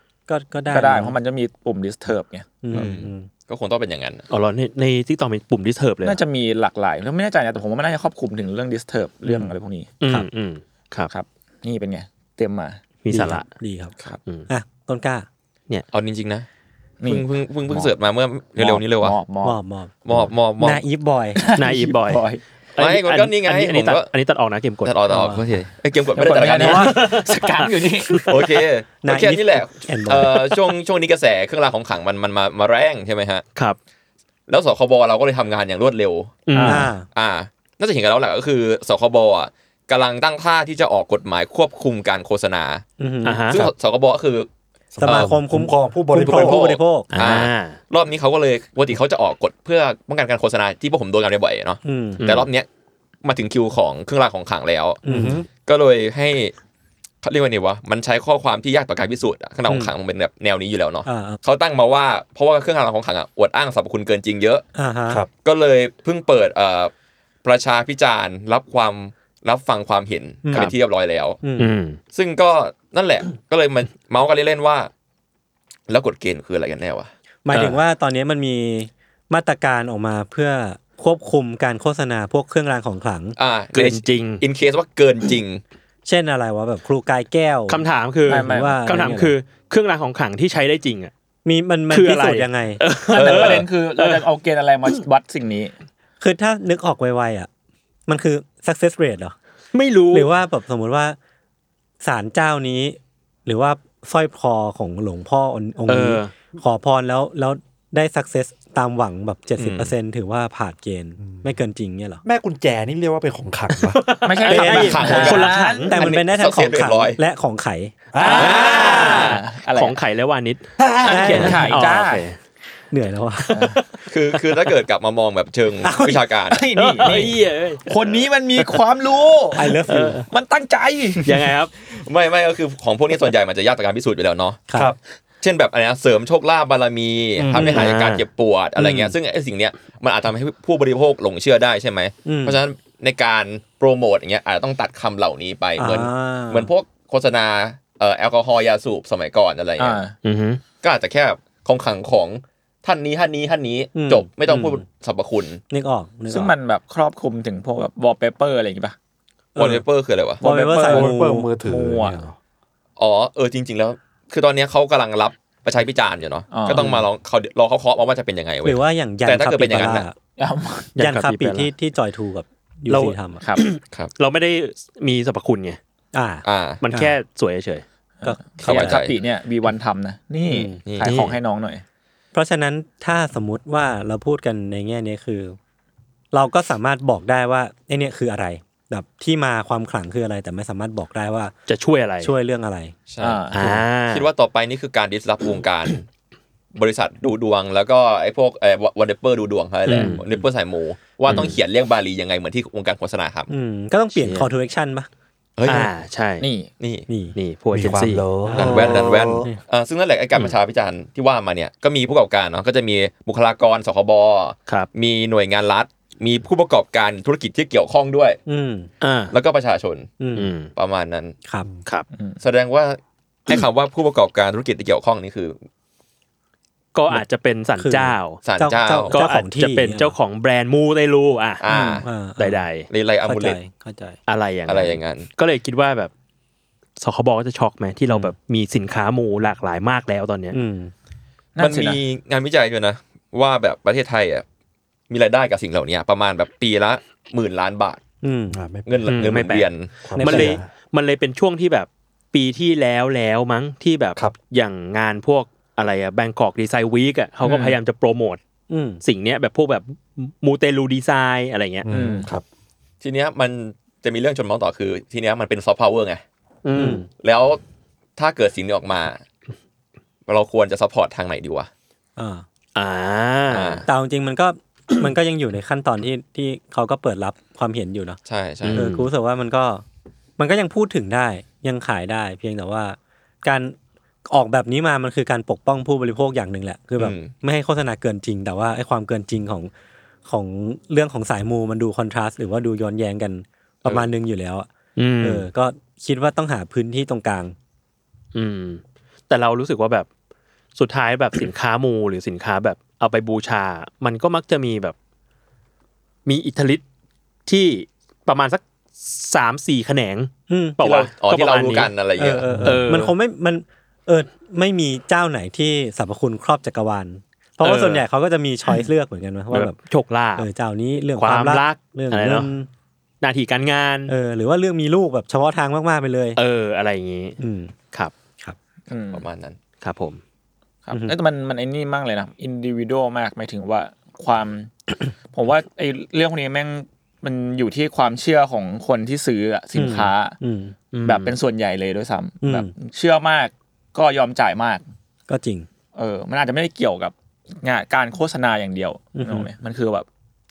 ก็ก็ได้ ก็ได้เพราะมันจะมีปุ่ม disturb ไง อืมอืม ก็คงต้องเป็นอย่างนั้นน่ะ อ๋อเหรอในในที่ต่อมีปุ่มดิสเทิร์บเลยเหรอ น่าจะมีหลากหลายแล้วไม่แน่ใจนะแต่ผมว่ามันน่าจะครอบคลุมถึงเรื่อง disturb เรื่องอะไรพวกนี้ อืคมรับ อืมครับ ครับ นี่เป็นไง เตรียมมา มีสาระ ดีครับ ครับ อืม อ่ะต้นกล้า เอาจริงๆนะ นี่ เพิ่งเพิ่งเพิ่งเพิ่งเสิร์ชมาเมื่อเร็วๆนี้เลยวะ มอบมอบ มอบมอบ มอบมอบมอบ นาอีฟบอย นายอีบอย บอย ไม่ก็ก็นี่ไง อัอันี้ ผม ตัด ก็ อันนี้ตัดออกนะเกมกด ตัดออกตัดออกโอเคเอ้ยเกมกด ไม่ ไม่ได้ ได้แต่ตัดกั กัน น นี้ นะว่าสกังอยู่นี่ โอเคโอเค Naive นี่แหละ and Boy เอ่อช่วงช่วงนี้กระแสเครื่องรางของขลังมันมันมามาแรงใช่ไหมฮะ ครับ แล้วสคบเราก็เลยทำงานอย่างรวดเร็ว อืม อ่า อ่า น่าจะเห็นกันแล้วแหละก็คือสคบอ่ะกำลังตั้งท่าที่จะออกกฎหมายควบคุมการโฆษณา อืม อ่าฮะ ซึ่งสคบก็คือ สมาคมคุ้มครองผู้บริโภคผู้บริโภค อ่า อ่า รอบนี้เขาก็เลยปกติเขาจะออกกฎเพื่อป้องกันการโฆษณาที่พวกผมโดนกันบ่อยๆเนาะ อืม แต่รอบเนี้ยมาถึงคิวของเครื่องรางของขลังแล้ว อืม ก็เลยให้เขาเรียกว่าไงวะมันใช้ข้อความที่ยากต่อการพิสูจน์อะเครื่องรางของขลังมันเป็นแบบแนวนี้อยู่แล้วเนาะ อ่าอ่า เขาตั้งมาว่าเพราะว่าเครื่องรางของขลังอะอวดอ้างสรรพคุณเกินจริงเยอะ อ่าฮะ ครับ ก็เลยเพิ่งเปิดเอ่อประชาพิจารณ์รับความรับฟังความเห็น อืม เป็นที่เรียบร้อยแล้ว อืม อืม ซึ่งก็นั่นแหละ ก็เลยมาเมาส์กันเล่นๆว่า แล้วกฎเกณฑ์คืออะไรกันแน่วะ หมายถึงว่าตอนนี้มันมีมาตรการออกมาเพื่อควบคุมการโฆษณาพวกเครื่องรางของขลัง อ่า เกินจริง อินเคสว่าเกินจริง เช่นอะไรวะแบบครูกายแก้ว คำถามคือ ไม่ไม่ ว่า คำถามคือเครื่องรางของขลังที่ใช้ได้จริงอ่ะ มีมันมัน คือ พิ อะไร สูจน์ยังไง แต่ประเด็นคือเราจะเอาเกณฑ์อะไรมาวัดสิ่งนี้ คือถ้านึกออกไวๆอ่ะ มันคือ success rate เหรอ ไม่รู้ หรือว่าแบบสมมุติว่าศาลเจ้านี้ หรือว่าสร้อยคอของหลวงพ่อองค์นี้ เออ ขอพรแล้วแล้วได้ success ตามหวังแบบเจ็ดสิบเปอร์เซ็นถือว่าผ่านเกณฑ์ไม่เกินจริงเนี่ยเหรอ แม่กุญแจนี่เรียกว่าเป็นของขลังปะ ไม่ใช่ เป็น ขัง ขัง คนละขัง แต่มันเป็นได้ทั้งของขลังและของไข อะไร ของไข่และวานิช เขียนขายจ้า อ๋อโอเค เหนื่อยแล้วอ่ะ คือคือถ้าเกิดกลับมามองแบบ เชิงวิชาการ ไอ้นี่ เอ้ย นี่ เอ้ย คนนี้มันมีความรู้ I love you มันตั้งใจ ยังไงครับ ไม่ไม่ก็คือของพวกนี้ส่วนใหญ่มันจะยากต่อการพิสูจน์อยู่แล้วเนาะ ครับ เช่นแบบอะไรนะเสริมโชคลาภบารมีทำให้หายจากการเจ็บปวดอะไรเงี้ย อืม ซึ่งไอ้สิ่งเนี้ยมันอาจทำให้ผู้บริโภคหลงเชื่อได้ใช่ไหม อืม เพราะฉะนั้นในการโปรโมทอย่างเงี้ยอาจจะต้องตัดคำเหล่านี้ไปเหมือน อ่า เหมือนพวกโฆษณาเอ่อแอลกอฮอล์ยาสูบสมัยก่อนอะไรเงี้ย อ่า อือฮึ ก็อาจจะแค่แบบของขลังของท่านนี้ท่านนี้ท่านนี้ อืม จบไม่ต้องพูด อืม สรรพคุณ นึกออกกออก ซึ่งมันแบบครอบคลุมถึงพวกแบบ wallpaper อะไรอย่างงี้ป่ะ วอลเปเปอร์คืออะไรวะ วอลเปเปอร์ wallpaper สาย โอ มู เปอร์มือถือ มัว เนี่ยเหรอ อ๋อเออจริง ๆ แล้ว คือตอนเนี้ยเขากำลังรับประชาพิจารณ์อยู่เนาะ อ่า ก็ต้องมาลองเขารอเขาเคาะมาว่าจะเป็นยังไงเว้ ห ย รือว่าอย่างยัน แต่ถ้า คา เกิดเป็ ปิ นอย่าง บา นั้น ร่า น่ะ เอา ยันคาปิ ยันคาปิบาร่า ที่ที่จอยทูกับยู เรา ซีทำอ่ะ ครับ ครับ เราไม่ได้มีสรรพคุณไง อ่า อ่า มันแค่สวยเฉย ก็ เข้า อ ใจ ย่างคาปิเนี่ยวีวันทำนะ นี่ อืม ขายของให้น้องหน่อย เพราะฉะนั้นถ้าสมมุติว่าเราพูดกันในแง่นี้คือ เราก็สามารถบอกได้ว่าไอเนี่ยคืออะไร แบบที่มาความขลังคืออะไร แต่ไม่สามารถบอกได้ว่า ๆจะช่วยอะไร ช่วยเรื่องอะไร ใช่ อ่า อ่า คิดว่าต่อไปนี่คือการดิสรับวงการ บริษัทดูดวง แล้วก็ไอ้พวกเอ่อวันเดเปอร์ดูดวงเขาแหละวันเดเปอร์สายมูว่าต้องเขียนเรียกบาลียังไงเหมือนที่วงการโฆษณาท อืมก็ต้องเปลี่ยน call to action ป่ะ ำเฮ้ย อ่าใช่ นี่ นี่ นี่ นี่พวก มี เจน ความ ซี่ โล ดันแว่นดันแว่นอ่าซึ่งนั่นแหละไอ้การประชาพิจารณ์ที่ว่ามาเนี่ยก็มีผู้ประกอบการเนาะก็จะมีบุคลากรสคบ ครับ มีหน่วยงานรัฐ มีผู้ประกอบการธุรกิจที่เกี่ยวข้องด้วย อืม อ่า แล้วก็ประชาชน อืม อืม ประมาณนั้น ครับ ครับ แสดงว่าไอ้คำว่าผู้ประกอบการธุรกิจที่เกี่ยวข้องนี่คือ ก็อาจจะเป็นสันเจ้า ศาลเจ้า เจ้า ก็อาจจะเป็นเจ้าของแบรนด์มูเตลูอ่ะ อ่า อ่า ใด เลไลอา เข้า มู ใจ เลต เข้าใจ อะไรอย่าง อะไรอย่างนั้น ก็เลยคิดว่าแบบสคบก็จะช็อกไหมที่เราแบบมีสินค้ามูหลากหลายมากแล้วตอนเนี้ย อืม นั่ มัน น สินะ มีงานวิจัยด้วยนะ ว่าแบบประเทศไทยอ่ะมีรายได้กับสิ่งเหล่านี้ประมาณแบบปีละหมื่นล้านบาท อืม อ่าไม่ เงิน อืม เงินห ไม่ มุน แปลก เวียน ความ มันเลย ชื่อ มันเลยเป็นช่วงที่แบบ ปี ปีที่แล้วแล้วมั้งที่แบบ ครับ อย่างงานพวกอะไรอะแบงกอกดีไซน์วีคอะเขาก็ อืม พยายามจะโปรโมท อืม สิ่งเนี้ยแบบพวกแบบมูเตลูดีไซน์อะไรเงี้ย อืมครับ ทีเนี้ยมันจะมีเรื่องชนมองต่อคือ ทีเนี้ยมันเป็นซอฟต์พาวเวอร์ไง อืม แล้วถ้าเกิดสิ่งนี้ออกมา เราควรจะซัพพอร์ตทางไหนดีวะ อ่า อ่า อ่า แต่เอาจริงๆมันก็ มันก็ยังอยู่ในขั้นตอนที่ที่เขาก็เปิดรับความเห็นอยู่เนาะ ใช่ใช่ อืม เออกูรู้สึกว่ามันก็มันก็ยังพูดถึงได้ยังขายได้ เพียงแต่ว่า การออกแบบนี้มามันคือการปกป้องผู้บริโภคอย่างหนึ่งแหละ คือแบบ อืม ไม่ให้โฆษณาเกินจริง แต่ว่าไอ้ความเกินจริงของของเรื่องของสายมูมันดูคอนทราสต์หรือว่าดูย้อนแย้งกันประมาณนึงอยู่แล้วอะ อืม เออ ก็คิดว่าต้องหาพื้นที่ตรงกลาง อืม แต่เรารู้สึกว่าแบบสุดท้ายแบบสินค้ามูหรือสินค้าแบบเอาไปบูชา มันก็มักจะมีแบบ มีอิทธิฤทธิ์ที่ประมาณสักสามสี่แขนง อืม เปล่า ที่เรา วะ อ๋อที่เรารู้ ปะมณ กันอะไรเยอะ เออ เอ เอ อ อมันคงไม่มันเออไม่มีเจ้าไหนที่สรรพคุณครอบจักรวาลเพราะว่าส่วนใหญ่เขาก็จะมีช้อยเลือกเหมือนกันนะว่า แบ แบบ บ โชคลาภ เออเจ้านี้เรื่องคคาววาม ม รั รั ก กเรื่อง อะไร เงิ เนาะ น หน้าที่การงาน เออหรือว่าเรื่องมีลูกแบบเฉพาะทางมากๆไปเลย เออ อะไรอย่างนี้ อืม ครับ อืม ประมาณนั้น ครับผม ครับเอ้ยแต่มันมันไอ้นี่มากเลยนะอินดิวิโดมากหมายถึงว่าความ ผมว่าไอ้เรื่องพวกนี้แม่งมันอยู่ที่ความเชื่อของคนที่ซื้ออะสินค้า อืม แบบเป็นส่วนใหญ่เลยด้วยซ้ อื ำ ม แบบเชื่อมากก็ยอมจ่ายมาก ก็จริง เออ มันอาจจะไม่ได้เกี่ยวกับงานการโฆษณาอย่างเดียว อือฮึ นึกออกไหมมันคือแบบ